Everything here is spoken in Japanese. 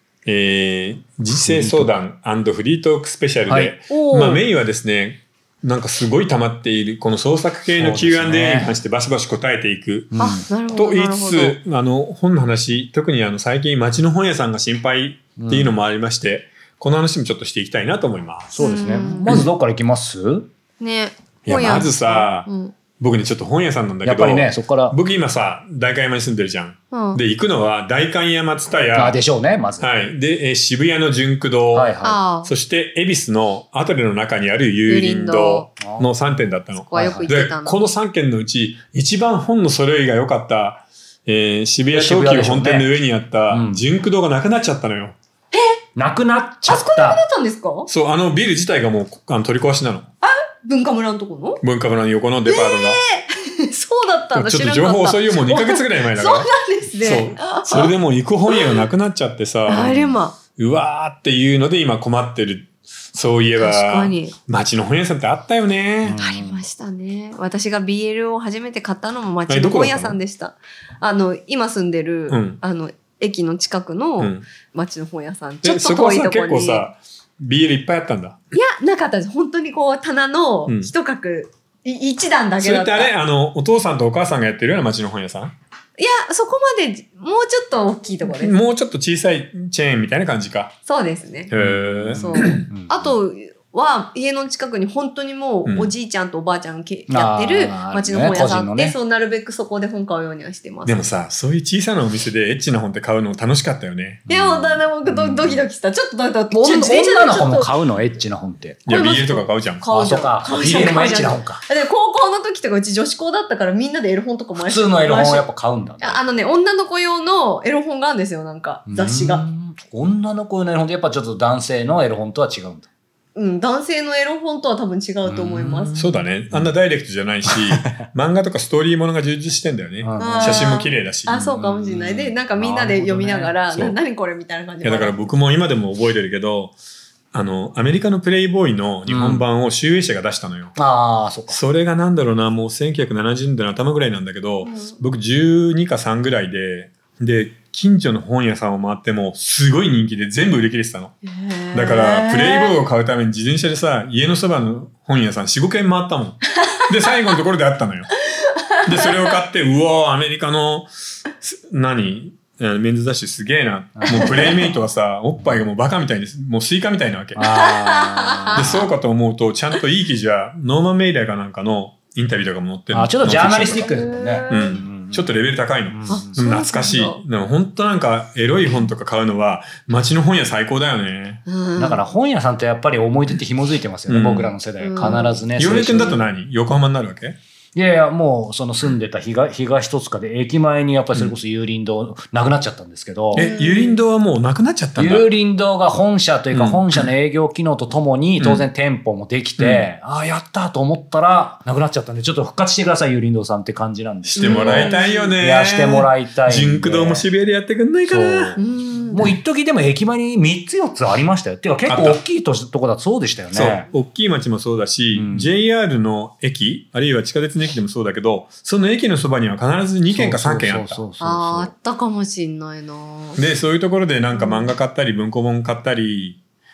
えー、時勢相談フリートークスペシャルで、はいおーまあメインはですね、なんかすごい溜まっている、この創作系のそうです Q&A にね関してバシバシ答えていく。あ、なるほど。と言いつなるほどつ、あの、本の話、特にあの、最近街の本屋さんが心配っていうのもありまして、この話もちょっとしていきたいなと思います。そうですね。うんまずどっから行きますね。いや本屋まずさうん。僕ね、ちょっと本屋さんなんだけど、やっぱりね、そこから、僕今さ、代官山に住んでるじゃん。うんで、行くのは、代官山津田屋、あでしょうね、まず。はい。で、えー渋谷の純駆堂、はいはああ、そして、恵比寿のアトレの中にある有林堂有林堂の3店だったのこ。こはよく行っでてた、の。この3軒のうち、一番本の揃いが良かった、えー渋谷東渋谷急でしょうね本店の上にあったうん純駆堂がなくなっちゃったのよ。い。なくなっちゃっあた。ったんですかそう、あのビル自体がもうあの取り壊しなの。文化村のとこの文化村の横のデパート そうだったんが。だ、ちょ知っとらな情かった。報遅いよ、もう2ヶ月ぐらい前だから。そうですね。そう。それでもう行く本屋がなくなっちゃってさ、あれま。うわーっていうので今困ってる。そういえば確、かに。街の本屋さんってあったよね。ありましたね。私が BL を初めて買ったのもえ町どのこだったの本屋さんでした。あの、今住んでる、うんあの、駅の近くうのん。町の本屋さん。ちょで、っそとこは遠いさ、とこ結に。構さ、ビールいっぱいあったんだ。いや、なかったです。本当にこう、棚のうん一角、い一段だけそれだっってた。あれあの、お父さんとお母さんがやってるような街の本屋さんいや、そこまで、もうちょっと大きいところです。もうちょっと小さいチェーンみたいな感じか。そうですね。へえ。そう。うんあ、とは、家の近くに本当にもうんう、おじいちゃんとおばあちゃんがけやってるあー町の本屋さんあるね個人ので、ねそう、なるべくそこで本買うようにはしてます。でもさ、そういう小さなお店でエッチな本って買うの楽しかったよね。いや、もうだんだん僕うドんドキドキした。ちょっとドキドキ。ちょ女っと電車で女の子ちもょっと買うの、エッチな本って。いや、これビもールとか買うじゃん。買うあ、じそゃ。うんか。買うじゃん BL もエ買うッじチなゃん本か。で高校の時とかうち女子校だったからみんなでエロ本とか毎普週通のエロ本毎を週やっぱ買うんだね。あのね、女の子用のエロ本があるんですよ、なんか、雑誌うが。ん。女の子のエロ本ってやっぱちょっと男性のエロ本とは違うんだ。うん、男性のエロ本とは多分違うと思います。そうだね。あんなダイレクトじゃ ないし、漫画とかストーリーものが充実してんだよね。うんあー写真も綺麗だし。あ、そうかもしれなうい。んで、なんかみんなで読みながなら、るほどねな何これみたいな感じいで。やだから僕も今でも覚えてるけど、あの、アメリカのプレイボーイの日本版を集英社が出したのよ。ああ、そっか。それがなんだろうな、もう1970年代の頭ぐらいなんだけど、うん僕12か3ぐらいで、で、近所の本屋さんを回っても、すごい人気で全部売り切れてたの。へーだから、プレイボーイを買うために自転車でさ、家のそばの本屋さん4、5軒回ったもん。で、最後のところであった のよ。で、それを買って、うわーアメリカの、す何えーメンズ雑誌すげえな。もうプレイメイトはさ、おっぱいがもうバカみたいです。もうスイカみたいなわけ。あで、ーそうかと思うと、ちゃんといい記事は、ノーマン・メイラーかなんかのインタビューとかも載ってるのあちょっとジャーナリスティックですもんね。ううんん。ちょっとレベル高いの。ううんんあそうなんだ懐かしい。でも本当なんか、エロい本とか買うのは、街の本屋最高だよね。うんだから本屋さんとやっぱり思い出って紐づいてますよね、うん僕らの世代は必ずね。いろ青ね君春だと何横浜になるわけいやいや、もうその住んでた東東戸塚で駅前にやっぱりそれこそ有林堂、なくなっちゃったんですけど、え、ゆりん堂はもうなくなっちゃったんだ。有林堂が本社というかうん本社の営業機能とともに当然店舗もできて、ああ、やったと思ったらなくなっちゃったんで、ちょっと復活してください、有林堂さんって感じなんですしてもらいたいよいね。や、してもらいたいんで。ジンク堂も渋谷でやってくんないかな。そううんもう一時でも駅前に3つ4つありましたよ。っていうか結構大きいとしとこだとそうでしたよね。そう。大きい町もそうだし、うん JR の駅、あるいは地下鉄の駅でもそうだけど、その駅のそばには必ず2軒か3軒あった。そうそうそうあーあそうったかもしんないなぁで、そういうところでなんか漫画買ったり、文庫本買ったり、